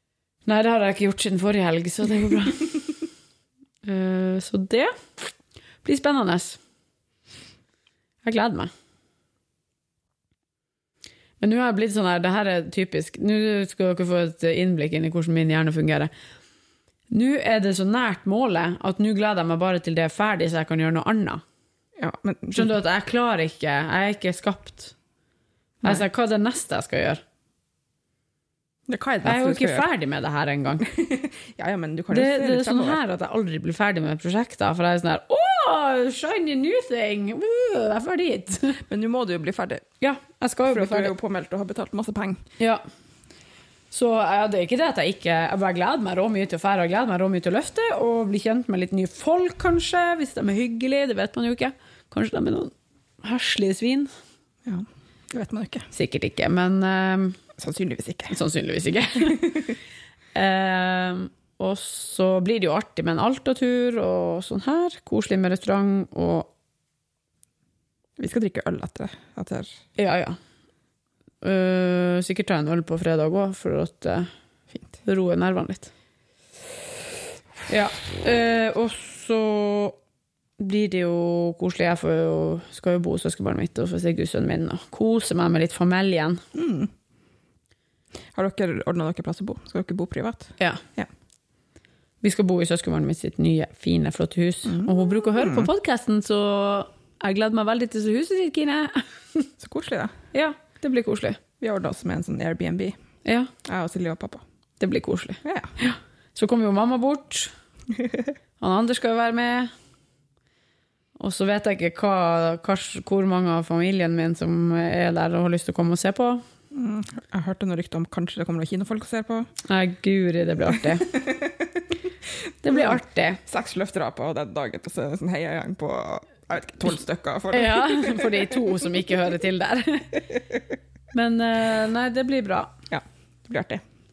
Nei, det har jeg ikke gjort siden forrige helg, så det går bra. Eh, så det blir spennende. Jeg gleder meg. Men nå har jeg blitt sånn her, det her er typisk, nå skal dere få et innblikk inn i hvordan min hjerne fungerer. Nå er det så nært målet at nå gleder jeg meg bare til det er ferdig, så jeg kan gjøre noe annet. Ja, men Skjønner du at jeg klarer ikke, jeg er ikke skapt. Jeg sa, hva er det neste jeg skal gjøre? Det, hva er det Jeg er jo neste du skal ikke gjøre? ferdig med det her engang. Ja, ja, men du kan Det, jo det styre er litt sånn fremover. her at jeg aldri blir ferdig med prosjekter, for jeg er sånn her Å, shiny new thing! Uh, jeg er ferdig hit. Men nå må du jo bli ferdig, Ja, jeg skal jo for bli at du er ferdig. jo påmeldt og har betalt masse penger. Ja. Så ja, det er ikke det at jeg ikke Jeg bare gleder meg rå mye til å fære og gleder meg rå mye til å løfte. Og bli kjent med litt nye folk, kanskje, hvis de er hyggelige. Det vet man jo ikke. Kanskje de er noen heslige svin. Ja, det vet man jo ikke. Sikkert ikke, men eh, Sannsynligvis ikke. sannsynligvis ikke. Eh, og så blir det jo artig med en Alta-tur og sånn her. Koselig med restaurant og Vi skal drikke øl etter. etter. Ja, ja. Eh, sikkert ta en øl på fredag òg, for at eh, Fint. roe nervene litt. Ja. eh, og så blir det jo koselig. Jeg får jo, skal jo bo hos søskenbarnet mitt og få se gudsønnen min og kose meg med litt familien. Hmm. Har dere ordna dere plass å bo? Skal dere bo privat? Ja. Ja. Vi skal bo i søskenbarnet mitt sitt nye, fine, flotte hus. Og hun bruker å høre på podkasten, så jeg gleder meg veldig til huset sitt, Kine. Så koselig, da. ja, det blir koselig. Vi ordna oss med en sånn Airbnb, jeg Ja, og Silje og pappa. det blir koselig. Ja, ja. Så kommer jo mamma bort. Han Anders skal jo være med. Og så vet jeg ikke hva, hva, hvor mange av familien min som er der og har lyst til å komme og se på. Mm. Jeg hørte noen rykter om kanskje det kommer noen kinofolk og ser på. Nei, guri, det blir artig. Det blir artig. Seks løftere på den dagen, og så er det en sånn heiagjeng på jeg vet ikke, tolv stykker. For det. Ja, for de to som ikke hører til der. Men eh, nei, det blir bra. Ja, det blir artig.